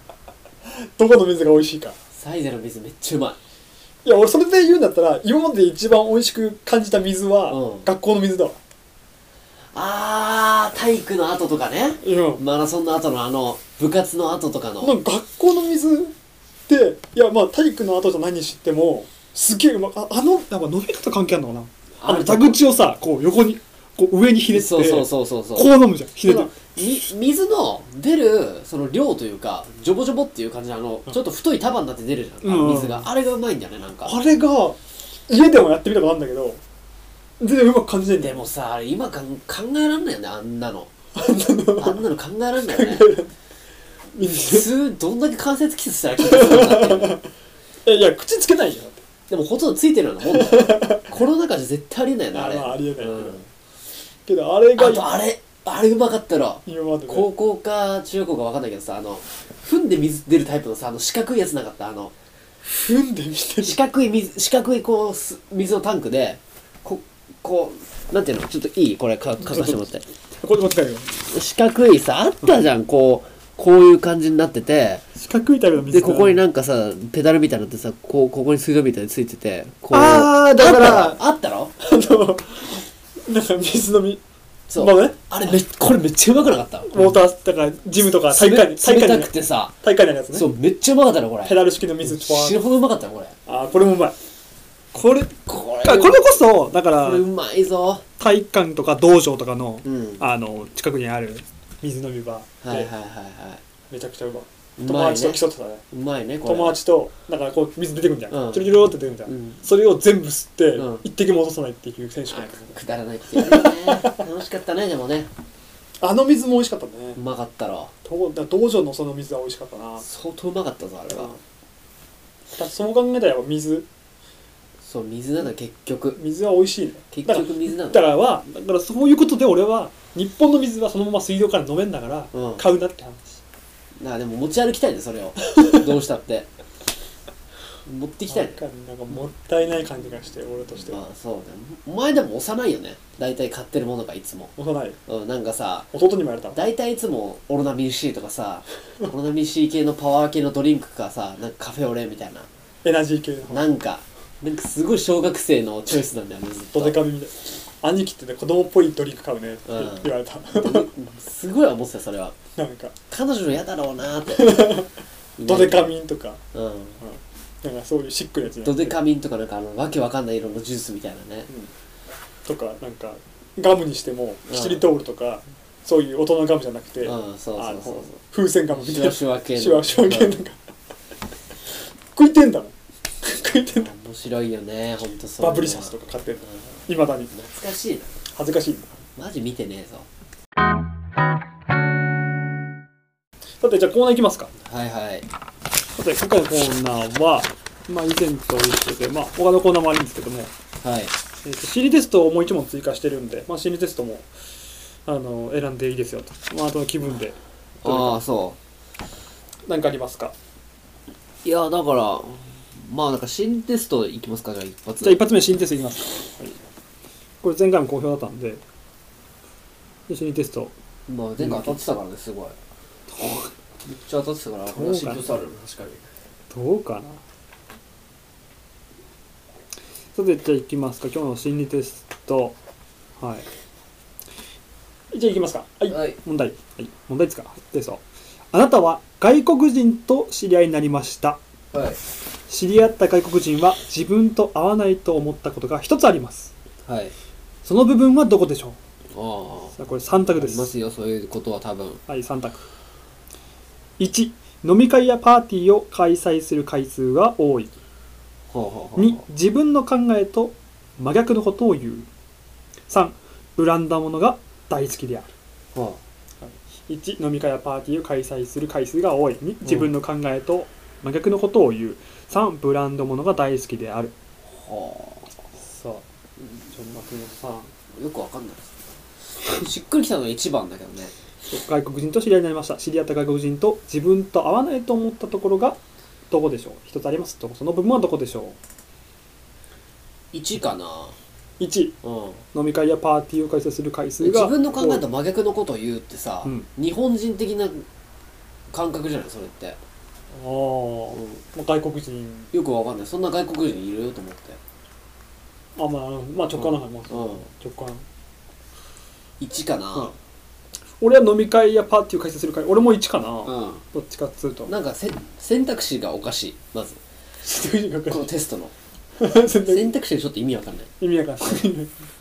どこの水が美味しいかサイゼの水めっちゃうまいいや俺それで言うんだったら今まで一番美味しく感じた水は、うん学校の水だわあー体育の後とかねうんマラソンの後のあの部活の後とかのなんか学校の水っていやまあ体育の後じゃ何知ってもすげえうまああのやっぱ飲み方関係あるのかなあの蛇口をさこう横にこう上にひねってそうそうそうそうそうこう飲むじゃんひねそてのみ水の出るその量というかジョボジョボっていう感じのあのちょっと太い束になって出るじゃん、うん水があれがうまいんだよねなんかあれが家でもやってみたことあるんだけど全然うまく感じないんだでよもさあれ今かん考えらんないよねあんなのあんなの考えらんないよね普通どんだけ関節キスしたら効くそうになってるの えいや口つけないじゃんだってでもほとんどついてるようなもんだよコロナ禍じゃ絶対ありえないよねあれあまあありえないうんけどあれあがとあれあれうまかったろ今までね高校か中高か分かんないけどさあの踏んで水出るタイプのさあの四角いやつなかったあの踏んでみてる四角い水四角いこうす水のタンクでここうなんていうのちょっといいこれか書かせてもらってこれ持って帰るよ四角いさあったじゃんこうこういう感じになってて四角いタイプの水でここにんなんかさペダルみたいなのってさこうここに水道みたいについててこうあーだからあったろあったろあのなんか水飲みそう、まあねあれめっこれめっちゃうまくなかったモーターだからジムとか大冷会に大冷会たにくてさ大会のやつそねうめっちゃうまかったのこペれダル式の水ちょ死ぬほどうまかったのこれあーこれもうまいこれこあこれこそだからこれうまいぞ体育館とか道場とかのうんあの近くにある水飲み場はいはいではいはめちゃくちゃうまいいう友まい達とね競ってたねうまいねこれ友達となんかこう水出てくるじゃんうんチュルチュルって出てくるじゃん、うんそれを全部吸ってうん一滴も落とさないっていう選手権、くだらないってやるよね楽しかったねでもねあの水も美味しかったねう、まかったろどうだ道場のその水は美味しかったな、だ相当うまかったぞあれはってそう考えたらやっぱ水そう水なんだ結局水は美味しいね結だから局水なんだだからはだからそういうことで俺は日本の水はそのまま水道から飲めんだから、うん買うなって話なあでも持ち歩きたいねそれをどうした って持ってきたいねなんかなんかもったいない感じがして俺としてはまあそうねお前でも押さないよね大体買ってるものがいつも幼いうんなんかさ弟にもやれたもん大体いつもオロナミン C とか さオロナミン C 系のパワー系のドリンクかさなんかカフェオレみたいなエナジー系のなんかなんかすごい小学生のチョイスなんだよねずっとドデカミみたいな兄貴ってね子供っぽいドリンク買うねってうん言われた、 すごい思ってたよそれはなんか彼女嫌だろうなーって ドデカミンとか、うんうん、なんかそういうシックなやつじゃなドくてデカミンとかなんかあのわけわかんない色のジュースみたい なねとかなんかガムにしてもうんキチリトールとか、そういう大人のガムじゃなくて、うんそうあそうのそう風船ガムそうみシたュいワなシュワ系のシュワシュワ系なんか食いてんだもん食いてんだ面白いよねほんとそういうのバはブリシャスとか買ってんだいまだに懐かしい恥ずかしいなマジ見てねえぞさてじゃあコーナーいきますかはいはいさて今回のコーナーはまあ以前と一緒でまあ他のコーナーもあるんですけどもはいえーと心理テストをもう一問追加してるんで、まあ、心理テストもあの選んでいいですよと、まあ、あとの気分でああそ何かありますかういやだからまあなんか新テストいきますかじゃあ一発じゃあ一発目心理テストいきます、はい、これ前回も好評だったんでで心理テストまあ前回当たってたからねすごいめっちゃ当たってたからこれは新テストある確かにどうかなさてじゃあいきますか今日の心理テストはいじゃあいきますかはいはい問題、はい、問題ですかはいテストあなたは外国人と知り合いになりましたはい知り合った外国人は自分と合わないと思ったことが一つありますはいその部分はどこでしょうああさあこれ3択あでりますすよそういうことは多分はい3択1飲み会やパーティーを開催する回数が多いほうほうほう2自分の考えと真逆のことを言う3恨んだものが大好きであるほ1飲み会やパーティーを開催する回数が多い2自分の考えと真逆のことを言う3ブランドものが大好きであるうほさあちょっと松本さんうよくわかんないですしっくりきたのが一番だけどね外国人と知り合いになりました知り合った外国人と自分と合わないと思ったところがどこでしょう一つありますとその部分はどこでしょ1かな1うん、飲み会やパーティーを開催する回数が自分の考えと真逆のことを言うってさ、うん日本人的な感覚じゃないそれって、あーまあ外国人よくわかんないそんな外国人いるよと思ってあまあまあ直感なんかもそう、うん直感1かな俺は飲み会やパーティーを開催する回俺も1かな、どうん、っちかっつうと なんかせ選択肢がおかしいまずこのテスト の全然選択肢がちょっと意味わかんない意味わかんない